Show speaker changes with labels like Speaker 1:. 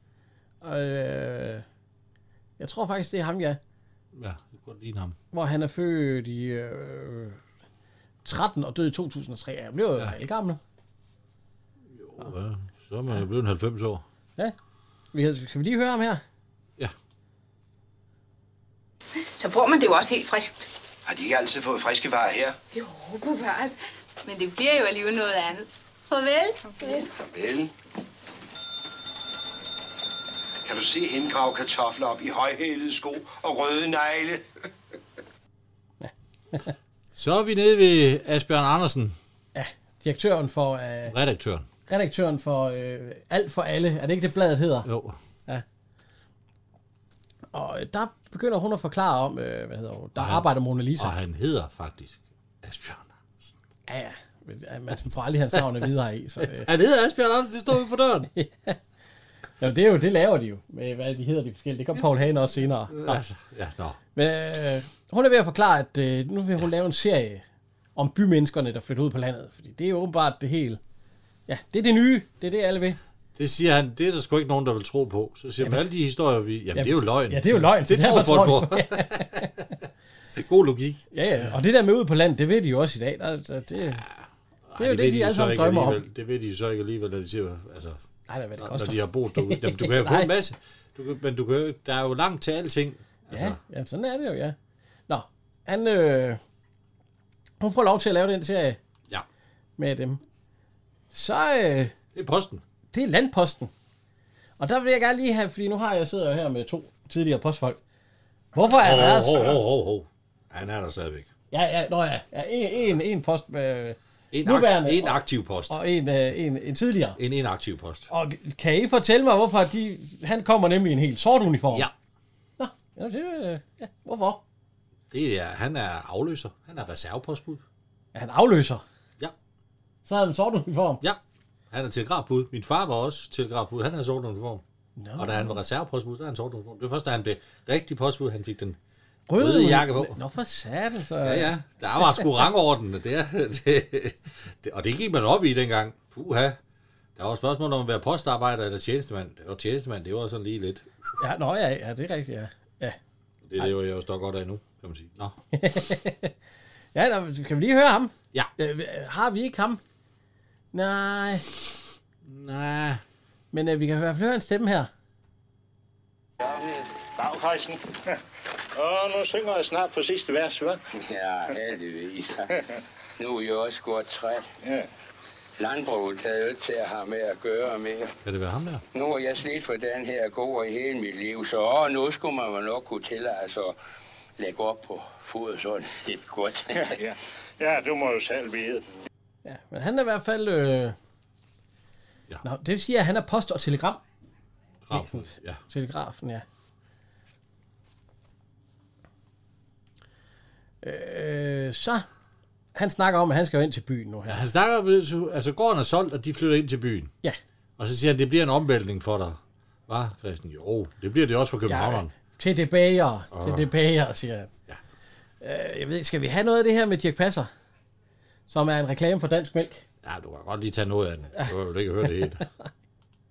Speaker 1: Og, øh, jeg tror faktisk, det er ham, ja.
Speaker 2: Ja, det kunne godt ligne ham.
Speaker 1: hvor han er født i øh, 13 og død i 2003. Han blev jo ja. gammel.
Speaker 2: Ja, så er man jo blevet 90 år.
Speaker 1: Ja. Vi, skal vi lige høre ham her?
Speaker 3: Så bruger man det jo også helt friskt.
Speaker 4: Har de ikke altid fået friske varer her?
Speaker 3: Jo, bevares. Men det bliver jo alligevel noget andet. Farvel.
Speaker 4: Vel. Kan du se indgrave kartofler op i højhælede sko og røde negle?
Speaker 2: Så er vi nede ved Asbjørn Andersen,
Speaker 1: Direktøren for, øh,
Speaker 2: redaktøren.
Speaker 1: redaktøren for øh, Alt for Alle. Er det ikke det, bladet hedder?
Speaker 2: Jo.
Speaker 1: Og øh, der begynder hun at forklare om, øh, hvad hedder hun, der arbejder Mona Lisa.
Speaker 2: Og han hedder faktisk Asbjørn.
Speaker 1: Ja, ja. Men, øh, Man får aldrig hans navn videre i. Så, øh.
Speaker 2: Han hedder Asbjørn Andersen, det står vi på døren.
Speaker 1: Jamen, det er jo, det laver de jo. Med, hvad de hedder de forskellige. Det kom Paul Hagen også senere. Nå.
Speaker 2: altså, ja, nå.
Speaker 1: Men, øh, hun er ved at forklare, at øh, nu vil hun lave en serie om bymenneskerne, der flytter ud på landet. Fordi det er jo åbenbart det hele. Ja, det er det nye. Det er det, alle vil.
Speaker 2: Det siger han, det er der sgu ikke nogen, der vil tro på. Så siger man, alle de historier, vi... Jamen, det er jo løgn.
Speaker 1: Ja, det er jo løgn.
Speaker 2: Det tror folk på.
Speaker 1: de-
Speaker 2: God logik.
Speaker 1: Ja, ja, og det der med ud på land, det ved de jo også i dag. Der, der, det, det er jo det,
Speaker 2: ved
Speaker 1: de
Speaker 2: jo
Speaker 1: alle
Speaker 2: så
Speaker 1: sammen
Speaker 2: ikke
Speaker 1: drømmer om.
Speaker 2: alligevel. Det ved de jo så ikke alligevel, når de siger, altså,
Speaker 1: Nej, hvad det
Speaker 2: når,
Speaker 1: koster.
Speaker 2: når de har boet derude. Jamen, du kan jo få
Speaker 1: Nej.
Speaker 2: en masse, du kan, men du kan, jo- der er jo langt til alting. Altså,
Speaker 1: Ja, ja, sådan er det jo, ja. Nå, han, øh, hun får lov til at lave den serie
Speaker 2: Ja.
Speaker 1: med dem. Så, øh,
Speaker 2: Det er posten.
Speaker 1: det er landposten. Og der vil jeg gerne lige have, fordi nu har jeg sidder jo her med to tidligere postfolk. Hvorfor er
Speaker 2: Hov,
Speaker 1: deres...
Speaker 2: hov, hov, hov, hov. Han er der stadigvæk.
Speaker 1: Ja, ja, nå ja, ja en, en, en post øh,
Speaker 2: En,
Speaker 1: Nuværende.
Speaker 2: akt, en aktiv post.
Speaker 1: og en, øh, en, en tidligere.
Speaker 2: En inaktiv post.
Speaker 1: Og kan I fortælle mig, hvorfor de, han kommer nemlig i en helt sort uniform?
Speaker 2: Ja,
Speaker 1: Nå, jamen, det, øh, ja, hvorfor?
Speaker 2: det er, han er afløser. Han er reservepostbud.
Speaker 1: Er han afløser?
Speaker 2: Ja.
Speaker 1: Så har han en sort uniform?
Speaker 2: Ja, han er telegrafbud. Min far var også telegrafbud. Han havde sort uniform.
Speaker 1: Nå.
Speaker 2: Og da han var reservepostbud, der havde han sort uniform. Det var først, da han blev rigtig postbud, han fik den.
Speaker 1: røde,
Speaker 2: Røde jakke på.
Speaker 1: Nå, for satan, så...
Speaker 2: Ja, ja. Der var sgu rangorden. Det, er- det, det, og det gik man op i dengang. Puha. Der var spørgsmål om at være postarbejder eller tjenestemand. Det var tjenestemand, det var sådan lige lidt.
Speaker 1: ja nå, ja, ja, det er rigtigt, ja. Ja,
Speaker 2: Det lever jeg jo står godt af nu, kan man sige. Nå.
Speaker 1: ja nå, kan vi lige høre ham?
Speaker 2: Ja.
Speaker 1: Øh, har vi ikke ham? Nej,
Speaker 2: Nej.
Speaker 1: men øh, vi kan i hvert fald høre en stemme her.
Speaker 5: Daghøjsen. Og nu synger jeg snart på sidste vers, hva'?
Speaker 6: Ja, heldigvis. Nu er jeg også godt træt.
Speaker 5: Ja.
Speaker 6: Landbruget havde jo ikke til at have med at gøre mere.
Speaker 2: Kan det være ham der?
Speaker 6: Nu er jeg slidt for den her gård i hele mit liv, så åh, nu skulle man vel nok kunne tillade sig at lægge op på fodet sådan lidt godt.
Speaker 5: Ja. ja, du må jo selv vide.
Speaker 1: Ja, men han er i hvert fald... Øh...
Speaker 2: Ja.
Speaker 1: Ja. Nå, det vil sige, at han er post og telegram.
Speaker 2: Grafbud. Ja.
Speaker 1: Telegrafen, ja. Øh, så... Han snakker om, at han skal jo ind til byen nu her.
Speaker 2: Ja, han snakker om, at altså, gården er solgt, og de flytter ind til byen.
Speaker 1: Ja.
Speaker 2: Og så siger han, det bliver en omvæltning for dig. Hvad, Christian? Jo, det bliver det også for københavneren.
Speaker 1: øh, Til det bager, til det bager, siger han.
Speaker 2: Ja.
Speaker 1: Øh, jeg ved, ikke, skal vi have noget af det her med Dirk Passer? Som er en reklame for dansk mælk.
Speaker 2: Ja, du kan godt lige tage noget af den. Du kan jo ikke høre det helt.